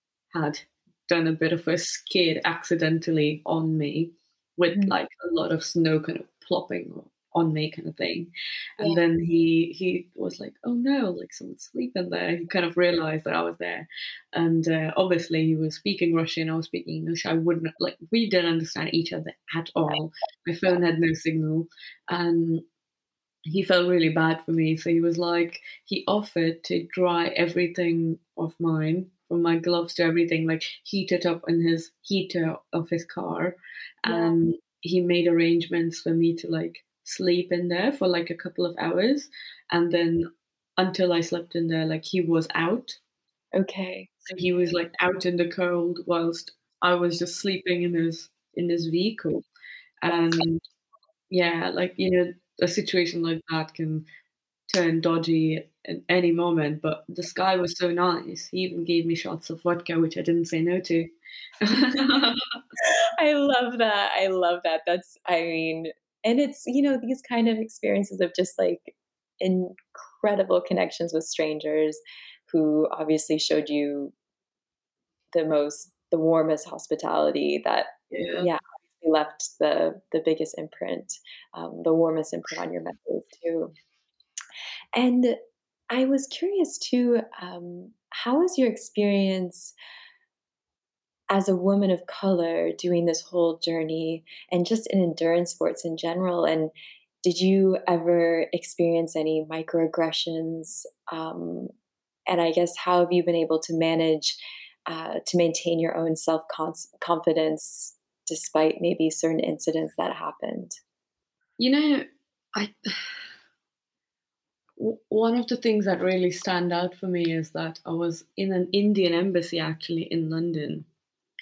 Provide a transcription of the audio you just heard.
had done a bit of a skid accidentally on me with Mhm. like a lot of snow kind of plopping on me kind of thing and Yeah. then he he was like oh no like someone's sleeping there he kind of realized that i was there and uh, obviously he was speaking russian i was speaking english i wouldn't like we didn't understand each other at all my phone had no signal and he felt really bad for me. So he was like, he offered to dry everything of mine, from my gloves to everything, like heat it up in his heater of his car. Yeah. And he made arrangements for me to like sleep in there for like a couple of hours. And then until I slept in there, like he was out. Okay. So he was like out in the cold whilst I was just sleeping in his in his vehicle. And yeah, like you know, a situation like that can turn dodgy at any moment. But this guy was so nice. He even gave me shots of vodka, which I didn't say no to. I love that. I love that. That's I mean, and it's, you know, these kind of experiences of just like incredible connections with strangers who obviously showed you the most the warmest hospitality that yeah. yeah, obviously left the the biggest imprint, um, the warmest imprint on your memories too. And I was curious too, um, how was your experience as a woman of color doing this whole journey and just in endurance sports in general? And did you ever experience any microaggressions? Um, and I guess how have you been able to manage uh, to maintain your own self confidence despite maybe certain incidents that happened? You know, i one of the things that really stand out for me is that I was in an Indian embassy actually in London,